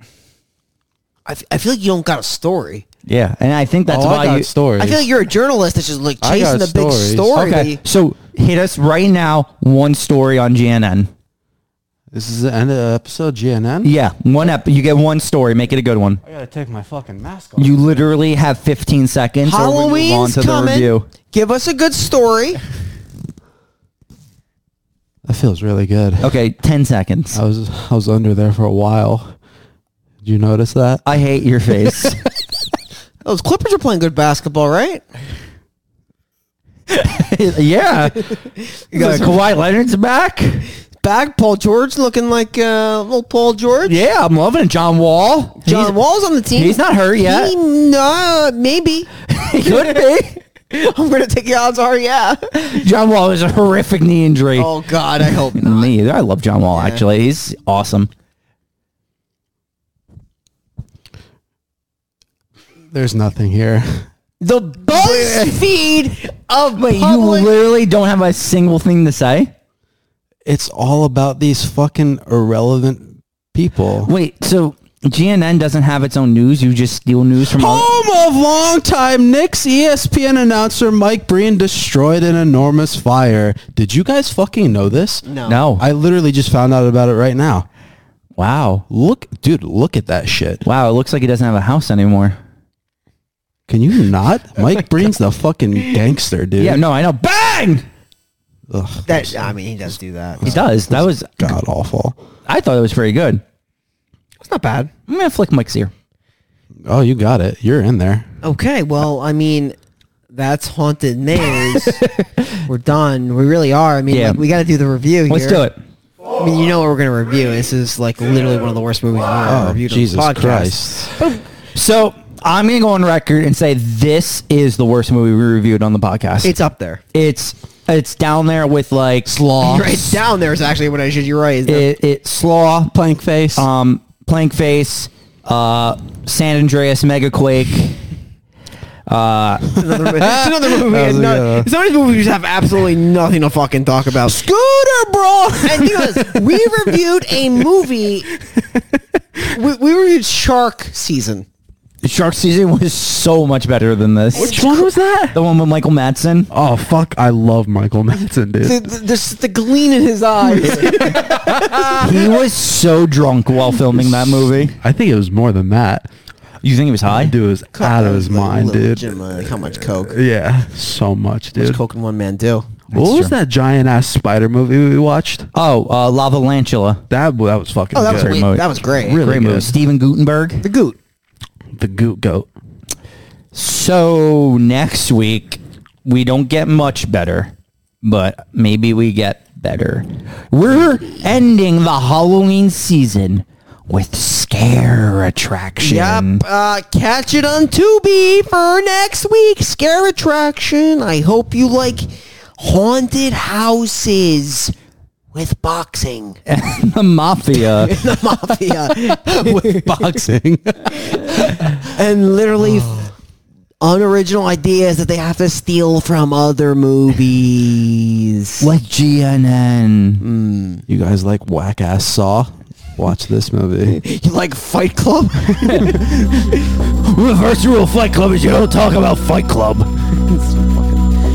I, f- I feel like you don't got a story. yeah. And I think that's oh, I why got you. stories. I feel like you're a journalist that's just like I got chasing the big stories. story. that Okay, you- so hit us right now. One story on GNN. this is the end of the episode, GNN. Yeah, one ep. You get one story. Make it a good one. I gotta take my fucking mask off. You literally have 15 seconds. or we move on Halloween's to the coming. review. Give us a good story. that feels really good. Okay, 10 seconds. I was I was under there for a while. Did you notice that? I hate your face. Those Clippers are playing good basketball, right? yeah. You got Kawhi Leonard's back. Back Paul George looking like uh, little Paul George. Yeah, I'm loving it. John Wall. John He's- Wall's on the team. he's not hurt yet. He, no, maybe. He could be. I'm gonna take the odds are yeah. John Wall is a horrific knee injury. Oh God, I hope not. Me either. I love John Wall, actually. He's awesome. There's nothing here. The BuzzFeed of Wait, you public- literally don't have a single thing to say? It's all about these fucking irrelevant people. Wait, so GNN doesn't have its own news? You just steal news from all. Home of longtime Knicks E ESPN announcer Mike Breen destroyed an enormous fire. Did you guys fucking know this? No. No. I literally just found out about it right now. wow. Look, dude, look at that shit. Wow, it looks like he doesn't have a house anymore. Can you not? Oh Mike Breen's the fucking gangster, dude. Yeah, no, I know. Bang! Ugh, That I mean, he does do that. He It's does. That was, God awful. I thought it was pretty good. not bad. I'm going to flick Mike's ear. Oh, you got it. You're in there. Okay, well, I mean, that's haunted maze. we're done. We really are. I mean, Yeah. like, we got to do the review. Let's here. do it. I mean, you know what we're gonna review. This is like literally one of the worst movies we've ever Oh, reviewed. Jesus on the podcast. Christ. So I'm going to go on record and say this is the worst movie we reviewed on the podcast. It's up there. it's it's down there with like slaw. You're right down there is actually what I should. You're right. It, it slaw Plank face. um, plank face, uh, San Andreas mega quake. another, mo- it's another That movie. was and a good no, one. some of these movies have absolutely nothing to fucking talk about. Scooter, bro. and because we reviewed a movie, we, we reviewed Shark Season. Shark season was so much better than this. Which one was that? The one with Michael Madsen. oh, fuck. I love Michael Madsen, The, dude. the, the, the gleam in his eyes. Uh, He was so drunk while filming that movie. I think it was more than that. You think he was high? Dude was out of his mind, dude. Legitimately, How much coke? Yeah, so much, How dude. much coke can one man do? What was that giant ass spider movie we watched? Oh, uh, Lava Lantula. That that was fucking. Oh, that was good. great. movie. That was great. Really Great good. movie. Steven Gutenberg. The Goot. the Goot Goat. So next week we don't get much better, but maybe we get better. We're ending the Halloween season with scare attraction. Yep. Uh, catch it on Tubi for next week. Scare attraction. I hope you like haunted houses with boxing. the mafia. the mafia with Boxing. and literally f- unoriginal ideas that they have to steal from other movies. like GNN. you guys like whack ass Saw? Watch this movie. You like Fight Club? Mm. Reverse rule of Fight Club is you don't talk about Fight Club.